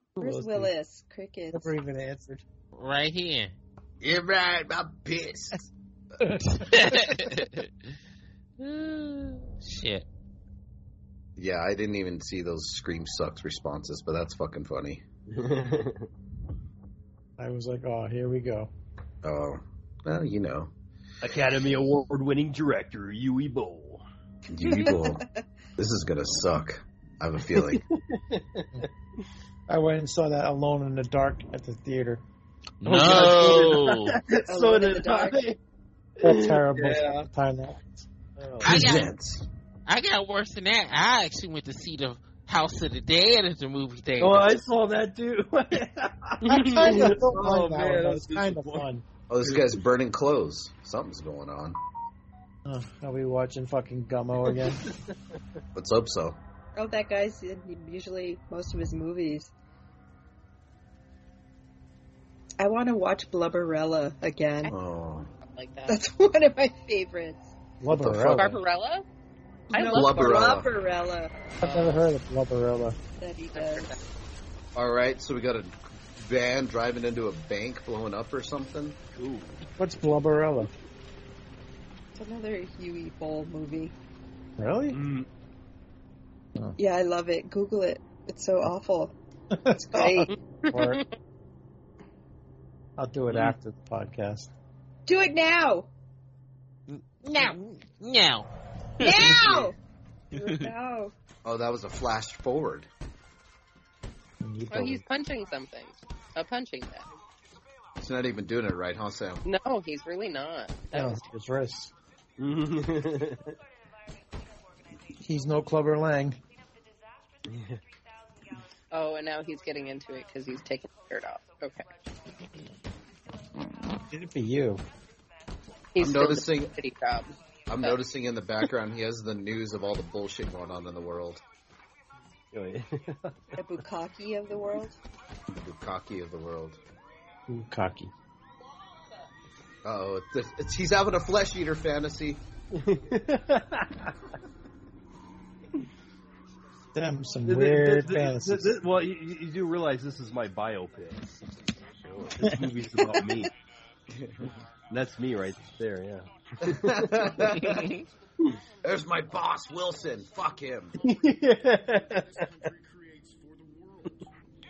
Where's Willis? Crickets. Never even answered. Right here. Yeah, right. I'm pissed. Shit. Yeah, I didn't even see those scream sucks responses, but that's fucking funny. I was like, oh, here we go. Oh, well, you know, Academy Award winning director Yui Bowl. you evil. this is gonna suck. I have a feeling. I went and saw that alone in the Oh, dark at the theater. No. Alone in the dark. I. That's terrible Yeah. time that I got, I got worse than that. I actually went to see the House of the Dead at the movie theater. Oh, I saw that too. I kind of don't Oh, like that man, one. I That was was kind of fun. Oh, this guy's burning clothes. Something's going on. Ugh, are we watching fucking Gummo again? Let's hope so. Oh, that guy's in usually most of his movies. I want to watch Blubberella again. Oh. like that. That's one of my favorites. Blubberella. Barbarella? I No, love Blubberella. Blubberella. I've never heard of Blubberella. That he does. All right, so we got a van driving into a bank, blowing up or something. Ooh. What's Blubberella? It's another Huey Bowl movie. Really? Mm. Yeah, I love it. Google it. It's so awful. It's great. Or- I'll do Mm. it after the podcast. Do it now! Now! Now. Now! Do it now. Oh, that was a flash forward. Oh, he's punching something. A punching bag. He's not even doing it right, huh, Sam? No, he's really not. That No, was it's wrist. He's no Clubber Lang. Oh, and now he's getting into it because he's taking his shirt off. Okay. Did it be you? He's I'm still noticing- doing a City job. I'm noticing in the background he has the news of all the bullshit going on in the world. Oh, The Bukaki of the world. Bukaki of the world. Ooh, cocky. Oh, it's, it's, he's having a flesh eater fantasy. Them some Th- th- th- weird th- th- fantasies. th- well, you, you you do realize this is my biopic. This movie's about me. And that's me right there, yeah. There's my boss, Wilson. Fuck him.